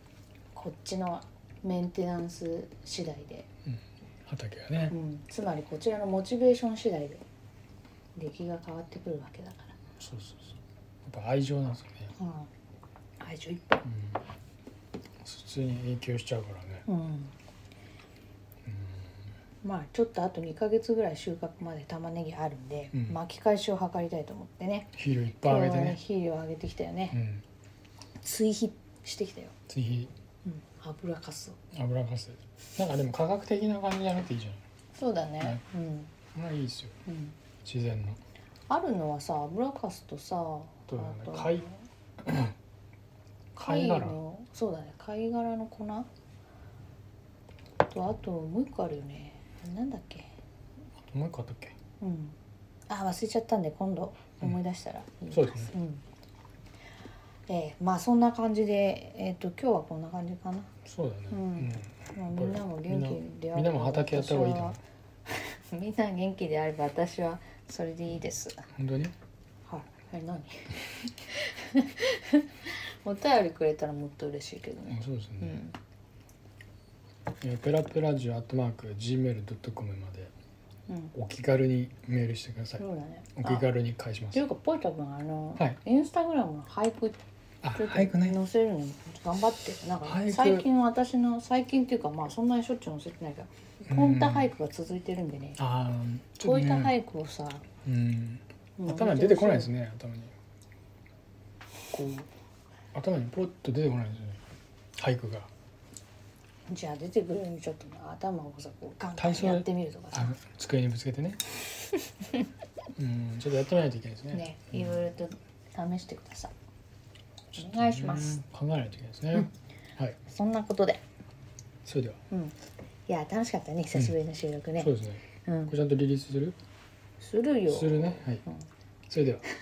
こっちのメンテナンス次第で、畑がね、うん、つまりこちらのモチベーション次第で出来が変わってくるわけだからそうそうそうやっぱ愛情なんですよね、うん、愛情いっぱい、うん、普通に影響しちゃうからねうん、まあちょっとあと2ヶ月ぐらい収穫まで玉ねぎあるんで、うん巻き返しを図りたいと思ってねヒールいっぱい今あげて日はねね肥料をあげてきたようね、ん追肥してきたよ、ぜひうん、油かす油かすなんかでも科学的な感じじゃなくていいじゃないそうだね、うん、これはいいですようん、自然のあるのはさ油かすとさそうだねあと貝貝貝殻のそうだね貝殻の粉とあともう一個あるよねなんだっけあともう一個あったっけうんあ忘れちゃったんで今度うん思い出したら言いますそうですねんえーまあそんな感じで、えー、と今日はこんな感じかな、そうだねうんまあ、みんなも元気であみればんなも畑やった方がいいと思う私はみんな元気であれば私はそれでいいです本当にはいえ何 お便りくれたらもっと嬉しいけどうんね、そうですうねん、えーペラペラジオアットマーク Gmail.com までうん、お気軽にメールしてくださいそうだねお気あ軽に返しまってすいうかぽいたくんあの、はいインスタグラムの俳句あちょっと早くね載せるの頑張ってなんか俳句最近私の最近っていうかまあそんなにしょっちゅう載せてないけどこういった俳句が続いてるんでねあーちこょっういとったね俳句をさうんもう頭に出てこないですねね頭にこう頭にポッと出てこないですね俳句がじゃあ出てくるようにちょっと頭をさこうガンガ体ン操やってみるとかあさの机にぶつけて ねうんちょっとやってみないといけないですねねうんいろいろと試してくださいお願いしますうん考えないといけないですね、はいそんなことでそれではうんいや楽しかったね久しぶりの収録ねそうですねうんこれちゃんとリリースするするよするねはいうんそれでは